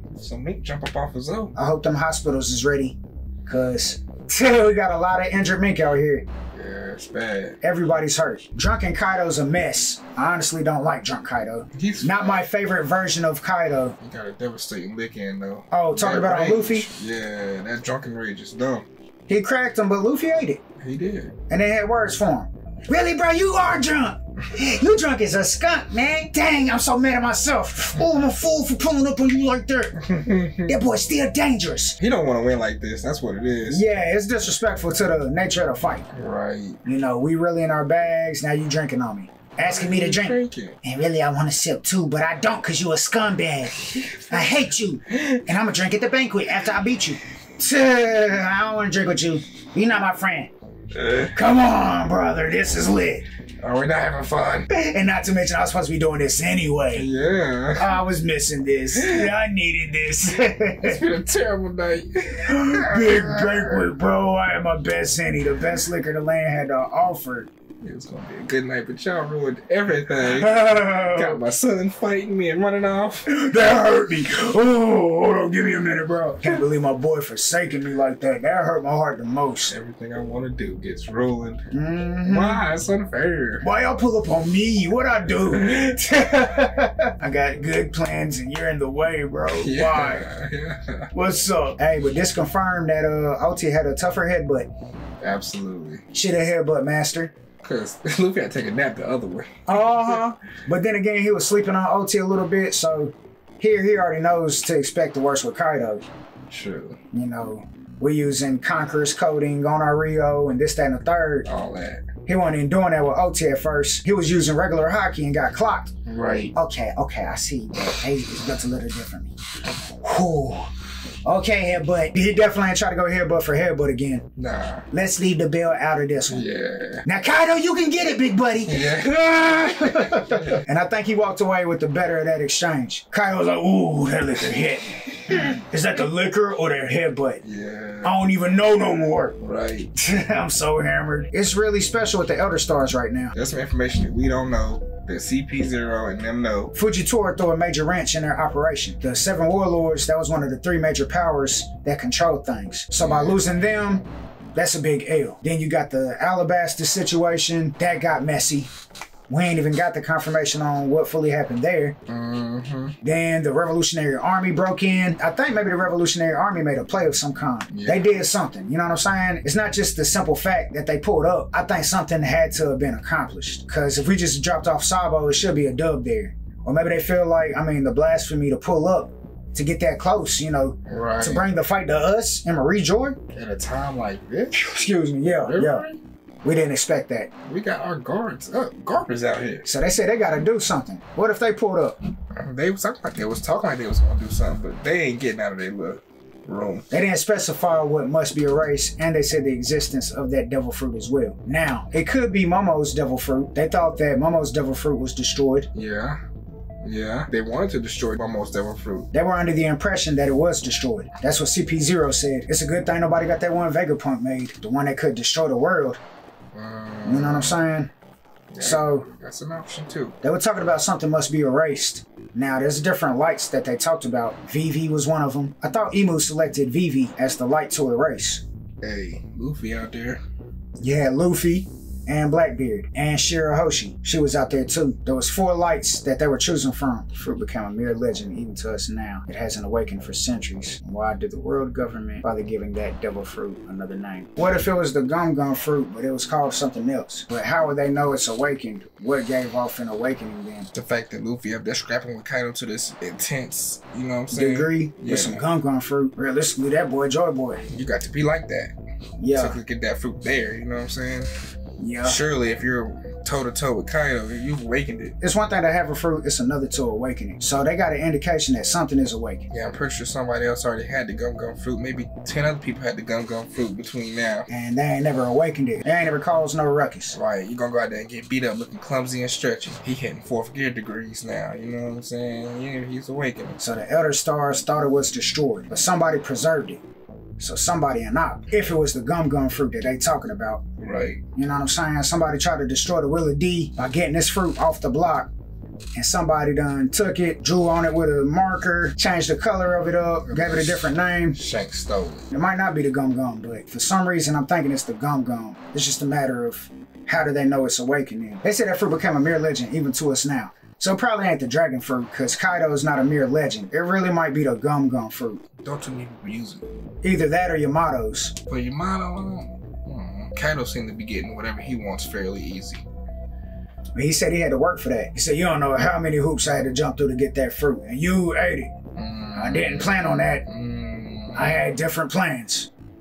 Some mink jump up off of Zou. I hope them hospitals is ready. Cause we got a lot of injured mink out here. Yeah, it's bad. Everybody's hurt. Drunken Kaido's a mess. I honestly don't like Drunk Kaido. He's Not my favorite version of Kaido. He got a devastating lick in though. Oh, talking That about rage, Luffy? Yeah, that drunken rage is dumb. He cracked him, but Luffy ate it. He did. And they had words for him. Really, bro? You are drunk. You drunk as a skunk, man. Dang, I'm so mad at myself. Oh, I'm a fool for pulling up on you like that. That boy's still dangerous. He don't want to win like this. That's what it is. Yeah, it's disrespectful to the nature of the fight. Right. You know, we really in our bags. Now you drinking on me. Asking me to drink. Drinking. And really, I want to sip too, but I don't because you a scumbag. I hate you. And I'm going to drink at the banquet after I beat you. I don't want to drink with you. You're not my friend. Eh. Come on, brother. This is lit. Are we not having fun? And not to mention, I was supposed to be doing this anyway. Yeah. I was missing this. I needed this. It's been a terrible night. Big banquet, bro. I had my best henny, the best liquor the land had to offer. It was gonna be a good night, but y'all ruined everything. Got my son fighting me and running off. That hurt me. Oh, hold on, give me a minute, bro. Can't believe my boy forsaking me like that. That hurt my heart the most. Everything I want to do gets ruined. Mhm. Why? It's unfair. Why y'all pull up on me? What I do? I got good plans and you're in the way, bro. Why? Yeah, yeah. What's up? Hey, but this confirmed that uh Ulti had a tougher headbutt. Absolutely. Shit a headbutt master. Because Luffy had to take a nap the other way. Uh-huh. But then again, he was sleeping on Ulti a little bit, so here he already knows to expect the worst with Kaido. True. You know, we using Conqueror's coating on our Ryuo and this, that, and the third. All that. He wasn't even doing that with Ulti at first. He was using regular haki and got clocked. Right. Okay, okay, I see. But hey, it's built a little differently. Whew. Okay, headbutt. He definitely ain't try to go headbutt for headbutt again. Nah. Let's leave the bell out of this one. Yeah. Now, Kaido, you can get it, big buddy. Yeah. and I think he walked away with the better of that exchange. Kaido was like, ooh, that liquor hit. Is that the liquor or the headbutt? Yeah. I don't even know no more. Right. I'm so hammered. It's really special with the Elder Stars right now. That's some information that we don't know. That CP0 and them know. Fujitora threw a major wrench in their operation. The Seven Warlords, that was one of the three major powers that controlled things. So by losing them, that's a big L. Then you got the Alabasta situation, that got messy. We ain't even got the confirmation on what fully happened there. Mm-hmm. Then the Revolutionary Army broke in. I think maybe the Revolutionary Army made a play of some kind. Yeah. They did something. You know what I'm saying? It's not just the simple fact that they pulled up. I think something had to have been accomplished. Because if we just dropped off Sabo, it should be a dub there. Or maybe they feel like, I mean, the blasphemy to pull up to get that close, you know, Right. to bring the fight to us and Mary Geoise. At a time like this. Excuse me. Yeah, yeah. We didn't expect that. We got our guards up. Garbage out here. So they said they got to do something. What if they pulled up? They was talking like they was talking like they was gonna do something, but they ain't getting out of their little room. They didn't specify what must be erased, and they said the existence of that devil fruit as well. Now, it could be Momo's devil fruit. They thought that Momo's devil fruit was destroyed. Yeah. Yeah. They wanted to destroy almost devil fruit. They were under the impression that it was destroyed. That's what CP0 said. It's a good thing nobody got that one Vegapunk made, the one that could destroy the world. Um, You know what I'm saying? So, that's an option too. they were talking about something must be erased. Now, there's different lights that they talked about. Vivi was one of them. I thought Emu selected Vivi as the light to erase. Hey, Luffy out there. Yeah, Luffy and Blackbeard and Shirahoshi. She was out there too. There was four lights that they were choosing from. Fruit became a mere legend even to us now. It hasn't awakened for centuries. Why did the world government bother giving that devil fruit another name? What if it was the gum gum fruit, but it was called something else? But how would they know it's awakened? What gave off an awakening then? The fact that Luffy up there scrapping with Kaido to this intense, you know what I'm saying? Degree Yeah. with some gum gum fruit. Realistically, that boy Joy Boy. You got to be like that. Yeah, So to get that fruit there, you know what I'm saying? Yeah. Surely if you're toe to toe with Kaido, you've awakened it. It's one thing to have a fruit, it's another to awaken it. So they got an indication that something is awakened. Yeah, I'm pretty sure somebody else already had the gum gum fruit. Maybe 10 other people had the gum gum fruit between now. And they ain't never awakened it. They ain't never caused no ruckus. Right, you're gonna go out there and get beat up looking clumsy and stretchy. He hitting fourth gear degrees now, you know what I'm saying? Yeah, he's awakening. So the Elder Stars thought it was destroyed, but somebody preserved it. So somebody and not, if it was the gum gum fruit that they talking about, Right. you know what I'm saying? Somebody tried to destroy the Will of D by getting this fruit off the block. And somebody done took it, drew on it with a marker, changed the color of it up, gave it a different name. Shank stole it. It might not be the gum gum, but for some reason I'm thinking it's the gum gum. It's just a matter of how do they know it's awakening. They say that fruit became a mere legend even to us now. So it probably ain't the dragon fruit, because Kaido is not a mere legend. It really might be the gum gum fruit. Don't people use it. Either that or Yamato's. But Yamato, hmm, Kaido seemed to be getting whatever he wants fairly easy. But he said he had to work for that. He said, You don't know how many hoops I had to jump through to get that fruit. And you ate it. I didn't plan on that. Mm, I had different plans.